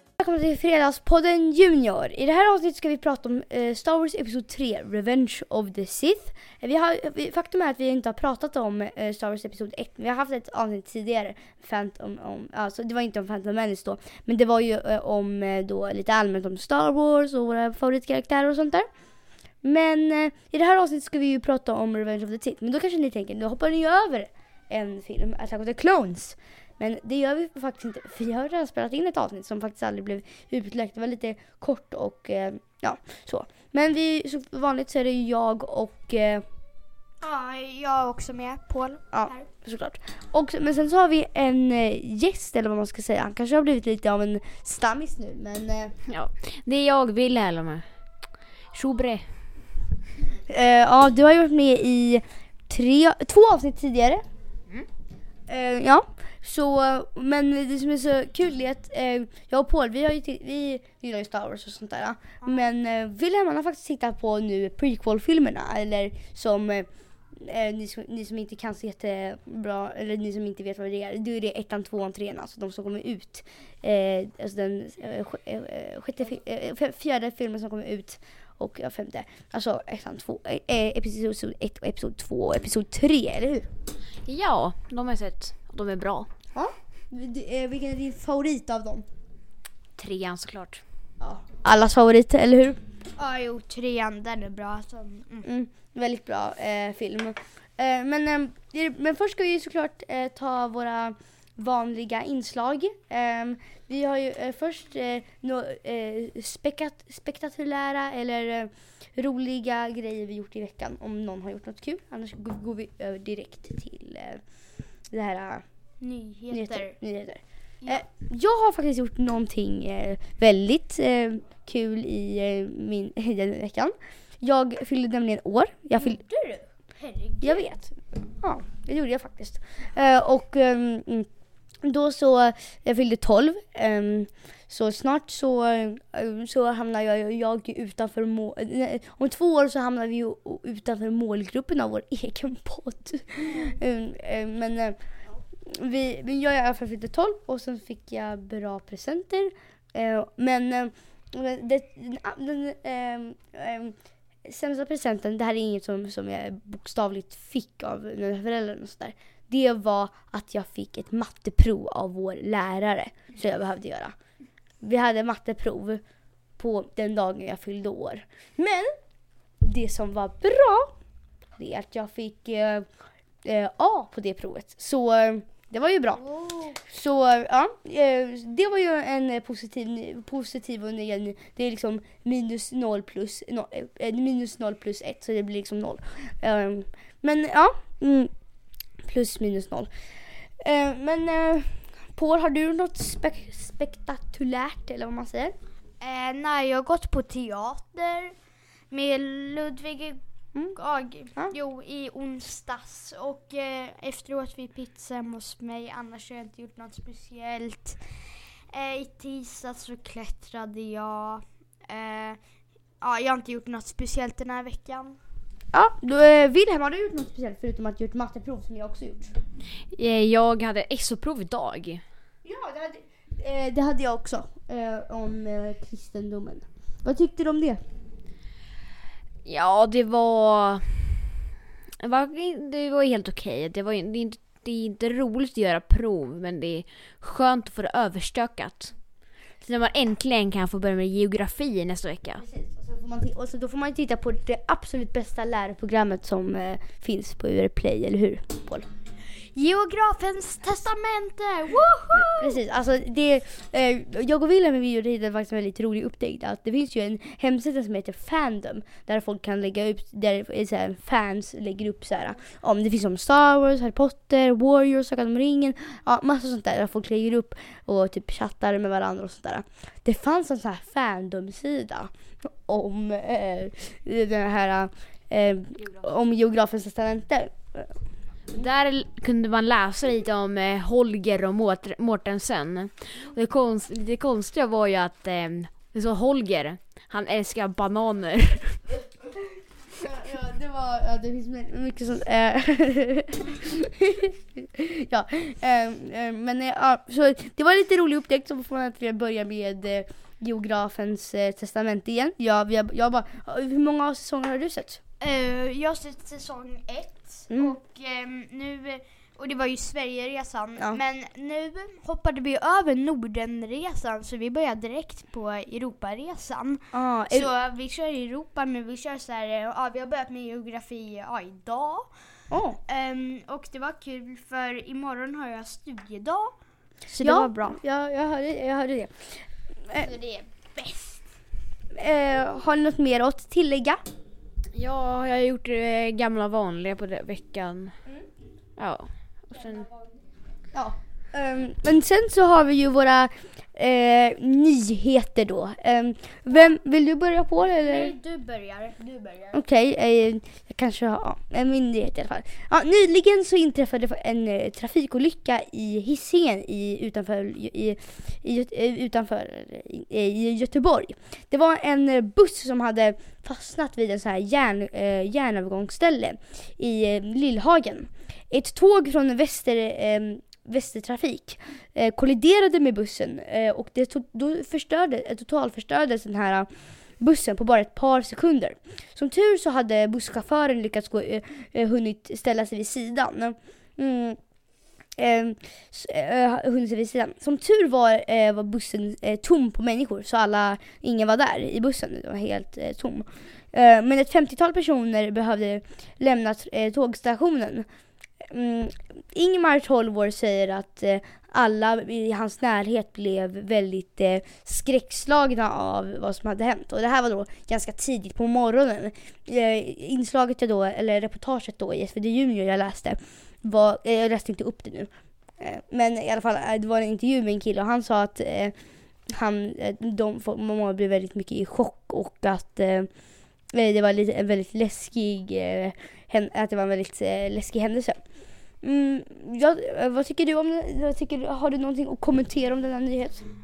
till Fredagspodden Junior. I det här avsnittet ska vi prata om eh, Star Wars Episod 3, Revenge of the Sith. Eh, vi har, faktum är att vi inte har pratat om eh, Star Wars Episod 1. Vi har haft ett avsnitt tidigare, Phantom, om, alltså det var inte om Phantom Menace då, men det var ju eh, om eh, då lite allmänt om Star Wars och våra favoritkaraktärer och sånt där. Men eh, i det här avsnittet ska vi ju prata om Revenge of the Sith. Men då kanske ni tänker, då hoppar ni ju över en film, Attack of the Clones. Men det gör vi faktiskt inte. För vi har redan spelat in ett avsnitt som faktiskt aldrig blev utläckt. Det var lite kort och eh, ja, så. Men vi, som vanligt så är det ju jag och eh, Ja, jag är också med. Paul. Ja. Här. såklart. Och, men sen så har vi en eh, gäst eller vad man ska säga. Han kanske har blivit lite av en stammis nu men eh, Ja, det är jag, Wilhelm. Tjobre. eh, ja, du har ju varit med i tre, två avsnitt tidigare. Eh, ja, så men det som är så kul är att eh, jag och Paul, vi, har ju vi gillar ju Star Wars och sånt där. Men eh, Wilhelm han har faktiskt tittat på nu prequel-filmerna eller som eh, eh, ni, som ni som inte kan så jättebra, eller ni som inte vet vad det är, då är det ettan, tvåan, trean, alltså de som kommer ut. Eh, alltså den eh, sj- eh, sjätte, eh, fjärde filmen som kommer ut och ja, femte. Alltså ettan, två, eh, eh, episod ett och episod två och episod tre, eller hur? Ja, de har jag sett. De är bra. Ja. Vilken är din favorit av dem? Trean såklart. Allas favorit, eller hur? Ja, jo, trean, den är bra. Så, mm. Mm, väldigt bra eh, film. Eh, men, eh, men först ska vi ju såklart eh, ta våra vanliga inslag. Eh, vi har ju eh, först eh, no, eh, spekat, spektakulära eller eh, roliga grejer vi gjort i veckan om någon har gjort något kul. Annars går, går vi över direkt till eh, det här eh, Nyheter. nyheter. nyheter. Ja. Eh, jag har faktiskt gjort någonting eh, väldigt eh, kul i min, i den veckan. Jag fyllde nämligen år. Jag fyllde, Gjorde du? Herregud. jag vet. Ja, det gjorde jag faktiskt. Och ehm, mm, då så, jag fyllde 12. Så snart så, eh, så hamnar jag, jag utanför mål, nej, Om två år så hamnar vi ju utanför målgruppen av vår egen podd. Mm, eh, men eh, vi, men jag är i alla fall fyllde 12 och sen fick jag bra presenter. Eh, men eh, det, den, ehm, sämsta presenten, det här är inget som, som jag bokstavligt fick av mina föräldrar och sådär. Det var att jag fick ett matteprov av vår lärare. Så jag behövde göra. Vi hade matteprov på den dagen jag fyllde år. Men det som var bra, det är att jag fick eh, eh, A på det provet. Så eh, det var ju bra. Så ja, eh, det var ju en positiv, positiv och ny, det är liksom minus 0 plus, no, minus 0 plus 1 så det blir liksom 0. Ehm, men ja, mm, plus minus 0. Eh, men Paul, har du något spek- spektakulärt eller vad man säger? Eh, nej, jag har gått på teater med Ludvig Mm. jag, Ja. jo, i onsdags och eh, efteråt fick pizza hemma hos mig. Annars har jag inte gjort något speciellt. Eh, I tisdags så klättrade jag. Eh, ja, jag har inte gjort något speciellt den här veckan. Ja, då, eh, Wilhelm, har du gjort något speciellt förutom att gjort matteprov som jag också gjort? Eh, Jag hade SO-prov idag. Ja, det hade, eh, det hade jag också. Eh, om eh, kristendomen. Vad tyckte du om det? Ja, det var... Det var, det var helt okej. Det, var, ju- det, är inte, det är inte roligt att göra prov, men det är skönt att få det överstökat. Så när man äntligen kan få börja med geografi nästa vecka. Precis. Får man och så alltså, då får man titta på det absolut bästa lärprogrammet som eh, finns på UR Play, eller hur Paul? Geografens testamente! Woho! Precis, alltså det, eh, jag och Wilhelm vi gjorde faktiskt en väldigt rolig upptäckt att det finns ju en hemsida som heter Fandom där folk kan lägga upp, där eh, så här, fans lägger upp så här, eh, om det finns om Star Wars, Harry Potter, Warriors, Sagan om ringen, ja massa sånt där där folk lägger upp och typ chattar med varandra och sånt där. Det fanns en sån här Fandom-sida om eh, den här eh, om geografens testamente. Där kunde man läsa lite om eh, Holger och Mårt- Mårtensen. Och det, konst, det konstiga var ju att eh, det så Holger, han älskar bananer. Ja, ja, det var Ja, det finns mycket sånt. Eh. ja, ehm, ehm, men eh, ja, så det var lite rolig upptäckt så får man att vi börjar med eh, geografens testamente testament igen. Ja, vi har, jag bara, hur många säsonger har du sett? Eh, jag har sett säsong ett Mm. och ehm, nu, och det var ju Sverigeresan, Ja. men nu hoppade vi över Nordenresan så vi börjar direkt på Europaresan. Ah, Så vi kör i Europa men vi kör så här, eh, ja vi har börjat med geografi ja, idag. oh. Ehm, och det var kul för imorgon har jag studiedag. Så Ja. det var bra. Ja, jag hörde, jag hörde det. Så det är bäst. Eh, har ni något mer att tillägga? Ja, jag har gjort det gamla vanliga på den veckan. Mm. Ja. Och sen, Ja. Ehm, men sen så har vi ju våra eh, nyheter då. Ehm, vem, vill du börja på eller? Nej, du börjar. Du börjar. Okej, eh, jag kanske har en myndighet i alla fall. Ja, nyligen så inträffade en eh, trafikolycka i Hisingen i, utanför, i, i, eh, utanför i, i Göteborg. Det var en eh, buss som hade fastnat vid en så här järn, eh, järnövergångsställe i eh, Lillhagen. Ett tåg från Väster, eh, Västertrafik eh, kolliderade med bussen eh, och det to- då förstörde, eh, totalförstördes den här eh, bussen på bara ett par sekunder. Som tur så hade busschauffören lyckats gå, eh, eh hunnit ställa sig vid sidan. Mm. Ehm, eh, eh, hunnit sig vid sidan. Som tur var eh, var bussen eh, tom på människor så alla, ingen var där i bussen. Den var helt eh, tom. Eh, men ett 50-tal personer behövde lämna eh, tågstationen. Mm. Ingmar 12 år säger att eh, alla i hans närhet blev väldigt eh, skräckslagna av vad som hade hänt. Och det här var då ganska tidigt på morgonen. Eh, inslaget jag då, eller reportaget då i SvD Junior jag läste, var, eh, jag läste inte upp det nu. Eh, men i alla fall, eh, det var en intervju med en kille och han sa att eh, han, eh, de, många blev väldigt mycket i chock och att eh, eh, det var lite, en väldigt läskig, eh, att det var en väldigt eh, läskig händelse. Mm, ja, eh, vad tycker du om det? Vad tycker, har du någonting att kommentera om denna nyhet?